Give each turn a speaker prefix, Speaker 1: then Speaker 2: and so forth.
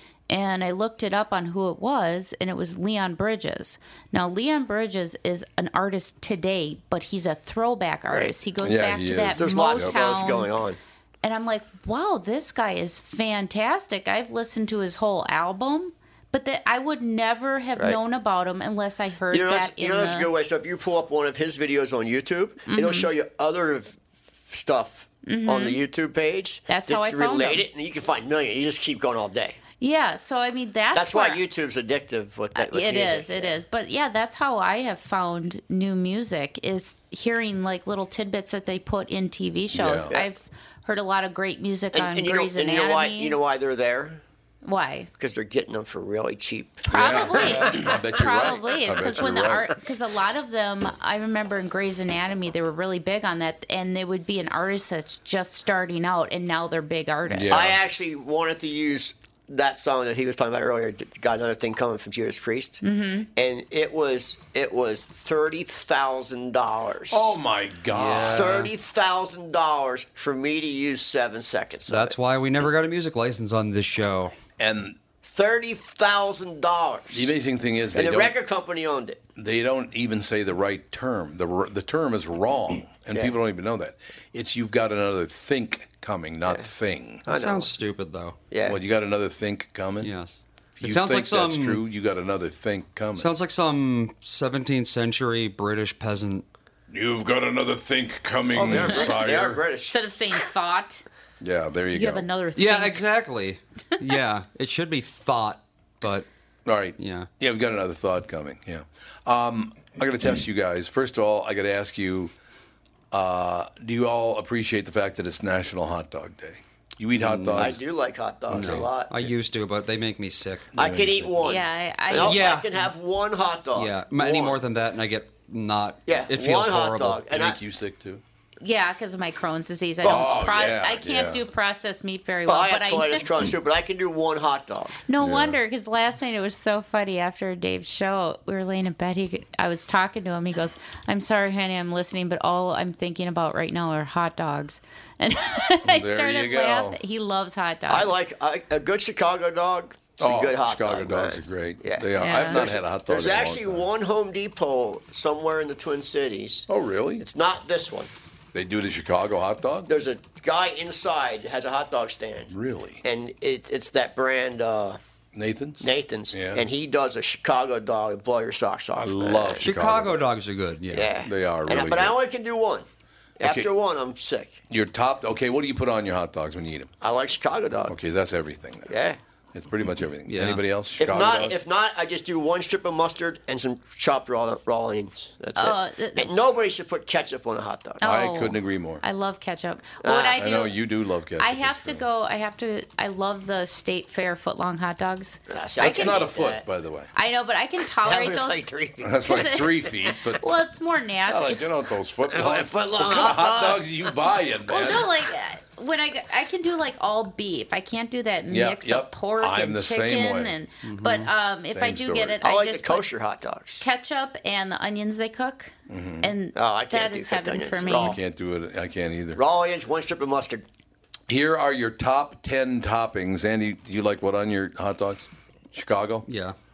Speaker 1: And I looked it up on who it was, and it was Leon Bridges. Now, Leon Bridges is an artist today, but he's a throwback artist. He goes
Speaker 2: Yeah,
Speaker 1: back
Speaker 2: he
Speaker 1: to
Speaker 2: is.
Speaker 1: that
Speaker 3: There's
Speaker 1: Motown.
Speaker 3: lots of those going on.
Speaker 1: And I'm like, wow, this guy is fantastic. I've listened to his whole album, but that I would never have
Speaker 3: Right.
Speaker 1: known about him unless I heard
Speaker 3: You know, that's,
Speaker 1: that in
Speaker 3: you know that's
Speaker 1: the- Mm-hmm.
Speaker 3: a good way. So if you pull up one of his videos on YouTube, it'll show you other f- stuff on the YouTube page.
Speaker 1: That's how I found
Speaker 3: related,
Speaker 1: him.
Speaker 3: and you can find millions. You just keep going all day.
Speaker 1: Yeah, so I mean that's
Speaker 3: That's why
Speaker 1: where-
Speaker 3: YouTube's addictive. With that, with
Speaker 1: It
Speaker 3: music.
Speaker 1: is, it is. But yeah, that's how I have found new music is hearing like little tidbits that they put in TV shows.
Speaker 2: Yeah.
Speaker 1: I've heard a lot of great music
Speaker 3: And,
Speaker 1: on
Speaker 3: and you know,
Speaker 1: Grey's
Speaker 3: and you
Speaker 1: Anatomy.
Speaker 3: know why? You know why they're there?
Speaker 1: why?
Speaker 3: Because they're getting them for really cheap.
Speaker 1: Probably.
Speaker 2: I bet you're right.
Speaker 1: Probably
Speaker 2: I
Speaker 1: it's
Speaker 2: bet
Speaker 1: because when
Speaker 2: you're
Speaker 1: the
Speaker 2: right.
Speaker 1: art because a lot of them I remember in Grey's Anatomy they were really big on that and they would be an artist that's just starting out and now they're big artists.
Speaker 2: Yeah.
Speaker 3: I actually wanted to use that song that he was talking about earlier. Got another thing coming from Judas Priest, mm-hmm. and it was it was thirty thousand dollars.
Speaker 2: Oh my God.
Speaker 3: Thirty thousand dollars for me to use seven seconds. of
Speaker 4: That's
Speaker 3: it.
Speaker 4: why we never got a music license on this show.
Speaker 2: And
Speaker 3: thirty thousand
Speaker 2: the
Speaker 3: dollars,
Speaker 2: amazing thing is they
Speaker 3: and the
Speaker 2: don't
Speaker 3: record company owned it.
Speaker 2: they don't even say the right term. The r- the term is wrong, and
Speaker 3: Yeah.
Speaker 2: people don't even know that. It's you've got another think coming, not thing.
Speaker 4: That sounds stupid, though.
Speaker 3: Yeah,
Speaker 2: Well, you got another think coming.
Speaker 4: Yes.
Speaker 2: If
Speaker 4: It
Speaker 2: you
Speaker 4: sounds
Speaker 2: think
Speaker 4: like some.
Speaker 2: that's true. You got another think coming.
Speaker 4: Sounds like some 17th century British peasant.
Speaker 2: You've got another think coming,
Speaker 3: they are, Brit-
Speaker 2: sire.
Speaker 3: they are British.
Speaker 1: Instead of saying thought,
Speaker 2: Yeah, there you,
Speaker 1: you
Speaker 2: go.
Speaker 1: have another thing.
Speaker 4: Yeah, exactly. yeah, it should be thought, but
Speaker 2: All right.
Speaker 4: Yeah.
Speaker 2: Yeah, we've got another thought coming. Yeah. Um, I got to test you guys. First of all, I got to ask you: uh, Do you all appreciate the fact that it's National Hot Dog Day? You eat hot
Speaker 3: Mm, I
Speaker 2: dogs.
Speaker 3: do like hot dogs a lot.
Speaker 4: I used to, but they make me sick.
Speaker 3: I could eat one.
Speaker 1: Yeah, I- I-
Speaker 3: Nope,
Speaker 4: Yeah.
Speaker 3: I can have one hot dog.
Speaker 4: Yeah, m- any
Speaker 3: One.
Speaker 4: more than that, and I get not.
Speaker 3: Yeah,
Speaker 4: it feels
Speaker 3: one
Speaker 4: horrible.
Speaker 3: hot dog. And I,
Speaker 2: Make you sick too.
Speaker 1: Yeah, because of my Crohn's disease, I don't.
Speaker 2: Oh,
Speaker 1: pro-
Speaker 2: yeah,
Speaker 1: I can't
Speaker 2: yeah.
Speaker 1: do processed meat very
Speaker 3: well,
Speaker 1: well.
Speaker 3: I
Speaker 1: but
Speaker 3: have colitis
Speaker 1: I
Speaker 3: Crohn's too, but I can do one hot dog.
Speaker 1: No
Speaker 2: Yeah.
Speaker 1: wonder, because last night it was so funny. After Dave's show, we were laying in bed. He, I was talking to him. He goes, "I'm sorry, honey, I'm listening, but all I'm thinking about right now are hot dogs." And I
Speaker 2: There
Speaker 1: started
Speaker 2: you go.
Speaker 1: laughing. He loves hot dogs.
Speaker 3: I like I, a good Chicago dog. It's a good hot
Speaker 2: Oh, Chicago
Speaker 3: dog.
Speaker 2: dogs
Speaker 3: man.
Speaker 2: are great.
Speaker 3: Yeah.
Speaker 2: They are.
Speaker 1: Yeah.
Speaker 2: I've not had a hot dog.
Speaker 3: There's
Speaker 2: in a long
Speaker 3: actually
Speaker 2: time.
Speaker 3: one Home Depot somewhere in the Twin Cities.
Speaker 2: Oh, really?
Speaker 3: It's not this one.
Speaker 2: they do the Chicago hot dog.
Speaker 3: There's a guy inside that has a hot dog stand.
Speaker 2: Really,
Speaker 3: And it's it's that brand uh,
Speaker 2: Nathan's.
Speaker 3: Nathan's,
Speaker 2: Yeah.
Speaker 3: and he does a Chicago dog and blow your socks off.
Speaker 2: I
Speaker 3: man.
Speaker 2: love
Speaker 4: Chicago dogs are good. Yeah.
Speaker 3: Yeah,
Speaker 2: They are
Speaker 3: And-
Speaker 2: really
Speaker 3: but I
Speaker 2: good.
Speaker 3: only can do one. After one, I'm sick.
Speaker 2: Your top. Okay, what do you put on your hot dogs when you eat them?
Speaker 3: I like Chicago dog.
Speaker 2: Okay, that's everything. Then.
Speaker 3: Yeah.
Speaker 2: It's pretty much everything.
Speaker 4: Yeah.
Speaker 2: Anybody else?
Speaker 3: If
Speaker 2: Chicago
Speaker 3: not,
Speaker 2: dogs?
Speaker 3: if not, I just do one strip of mustard and some chopped raw, raw onions. That's
Speaker 1: Oh,
Speaker 3: it.
Speaker 1: th- th-
Speaker 3: And nobody should put ketchup on a hot dog.
Speaker 1: Oh.
Speaker 2: I couldn't agree more.
Speaker 1: I love ketchup. What I do,
Speaker 2: Ah, I know Oh, you do love ketchup.
Speaker 1: I have
Speaker 2: it's
Speaker 1: to
Speaker 2: true.
Speaker 1: go. I have to. I love the State Fair footlong hot dogs.
Speaker 3: Ah, see, I
Speaker 2: That's
Speaker 3: can
Speaker 2: not
Speaker 3: eat
Speaker 2: a foot,
Speaker 3: that.
Speaker 2: by the way.
Speaker 1: I know, but I can
Speaker 3: That
Speaker 1: tolerate
Speaker 3: was
Speaker 1: those.
Speaker 3: like three feet.
Speaker 2: That's like three feet, but
Speaker 1: well, it's more natural.
Speaker 2: not like, you know those foot long,
Speaker 3: foot long
Speaker 2: what kind of hot dogs are you buying, man?
Speaker 1: Well, no, like uh, when I I can do like all beef. I can't do that
Speaker 2: Yep,
Speaker 1: mix
Speaker 2: yep.
Speaker 1: of pork
Speaker 2: I'm
Speaker 1: and
Speaker 2: the same
Speaker 1: chicken
Speaker 2: way.
Speaker 1: and.
Speaker 4: Mm-hmm.
Speaker 1: But um, if I
Speaker 2: Same
Speaker 1: do
Speaker 2: story.
Speaker 1: get it,
Speaker 3: Mm-hmm. I
Speaker 1: I,
Speaker 3: like
Speaker 1: just
Speaker 3: the kosher hot dogs.
Speaker 1: put ketchup and the onions they cook, and
Speaker 3: Oh, I can't
Speaker 1: that
Speaker 3: do
Speaker 1: is
Speaker 3: cooked
Speaker 1: heaven
Speaker 3: onions.
Speaker 1: for me.
Speaker 3: Raw.
Speaker 2: I Mm-hmm. can't do it. I can't either.
Speaker 3: Raw onions, one strip of mustard.
Speaker 2: Here are your top ten toppings. Andy, do you like what on your hot dogs? Chicago.
Speaker 4: Yeah.